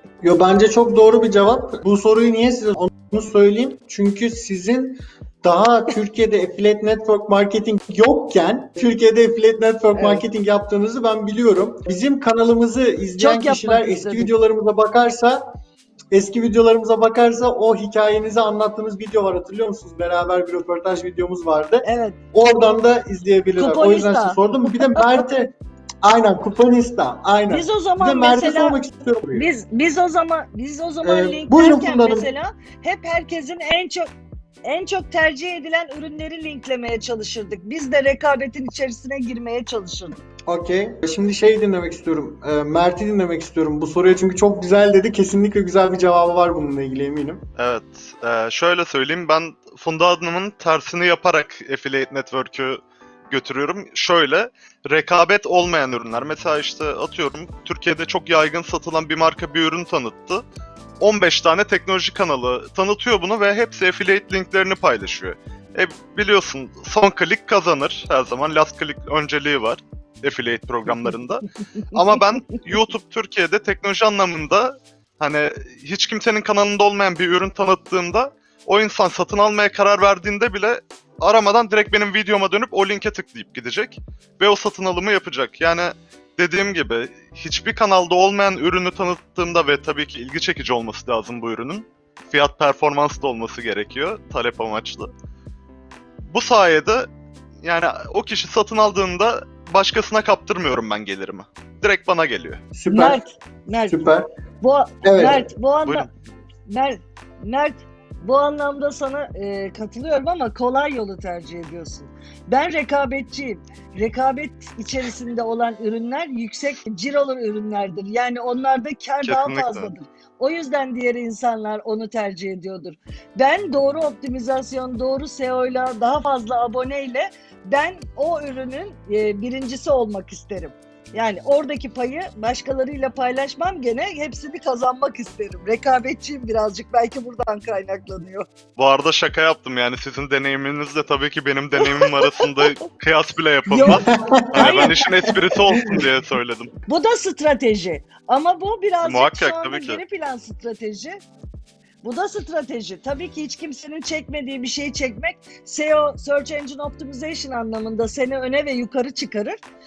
Yo bence çok doğru bir cevap. Bu soruyu niye size onu söyleyeyim. Çünkü sizin daha Türkiye'de affiliate network marketing yokken Türkiye'de affiliate network Evet. marketing yaptığınızı ben biliyorum. Bizim kanalımızı izleyen Çok kişiler eski istedim. videolarımıza bakarsa eski videolarımıza bakarsa o hikayenizi anlattığınız video var hatırlıyor musunuz? Beraber bir röportaj videomuz vardı. Evet. Oradan da izleyebilirler. O yüzden Kuponista. size sordum. Bir de Mert'e aynen kuponista. Aynen. Biz o Bir de zaman mesela sormak istiyorum. Biz biz o zaman biz o zaman Ee, link buyurun derken Funda Hanım. mesela hep herkesin en çok en çok tercih edilen ürünleri linklemeye çalışırdık. Biz de rekabetin içerisine girmeye çalışırdık. Okey. Şimdi şey dinlemek istiyorum. Ee, Mert'i dinlemek istiyorum. Bu soruya çünkü çok güzel dedi. Kesinlikle güzel bir cevabı var bununla ilgili eminim. Evet, e, şöyle söyleyeyim ben Funda Hanım'ın tersini yaparak Affiliate Network'ü götürüyorum. Şöyle, rekabet olmayan ürünler. Mesela işte atıyorum Türkiye'de çok yaygın satılan bir marka bir ürün tanıttı. 15 tane teknoloji kanalı tanıtıyor bunu ve hepsi affiliate linklerini paylaşıyor. E biliyorsun son klik kazanır her zaman. Last click önceliği var affiliate programlarında. Ama ben YouTube Türkiye'de teknoloji anlamında hani hiç kimsenin kanalında olmayan bir ürün tanıttığımda o insan satın almaya karar verdiğinde bile aramadan direkt benim videoma dönüp o linke tıklayıp gidecek ve o satın alımı yapacak. Yani dediğim gibi hiçbir kanalda olmayan ürünü tanıttığımda ve tabii ki ilgi çekici olması lazım bu ürünün. Fiyat performans da olması gerekiyor talep amaçlı. Bu sayede yani o kişi satın aldığında başkasına kaptırmıyorum ben gelirimi. Direkt bana geliyor. Süper. Mert, Mert, Süper. bu Evet. Mert bu anda Buyurun. Mert, Mert bu anlamda sana e, katılıyorum ama kolay yolu tercih ediyorsun. Ben rekabetçiyim. Rekabet içerisinde olan ürünler yüksek cirolu ürünlerdir. Yani onlarda kar daha Kesinlikle. fazladır. O yüzden diğer insanlar onu tercih ediyordur. Ben doğru optimizasyon, doğru SEO'yla, daha fazla aboneyle ben o ürünün e, birincisi olmak isterim. Yani oradaki payı başkalarıyla paylaşmam gene hepsini kazanmak isterim. Rekabetçiyim birazcık belki buradan kaynaklanıyor. Bu arada şaka yaptım yani sizin deneyiminizle tabii ki benim deneyimim arasında kıyas bile yapılmaz. Hani ben işin esprisi olsun diye söyledim. Bu da strateji. Ama bu birazcık Muhakkak, şu anda tabii ki. geri plan strateji. Bu da strateji. Tabii ki hiç kimsenin çekmediği bir şeyi çekmek SEO, Search Engine Optimization anlamında seni öne ve yukarı çıkarır.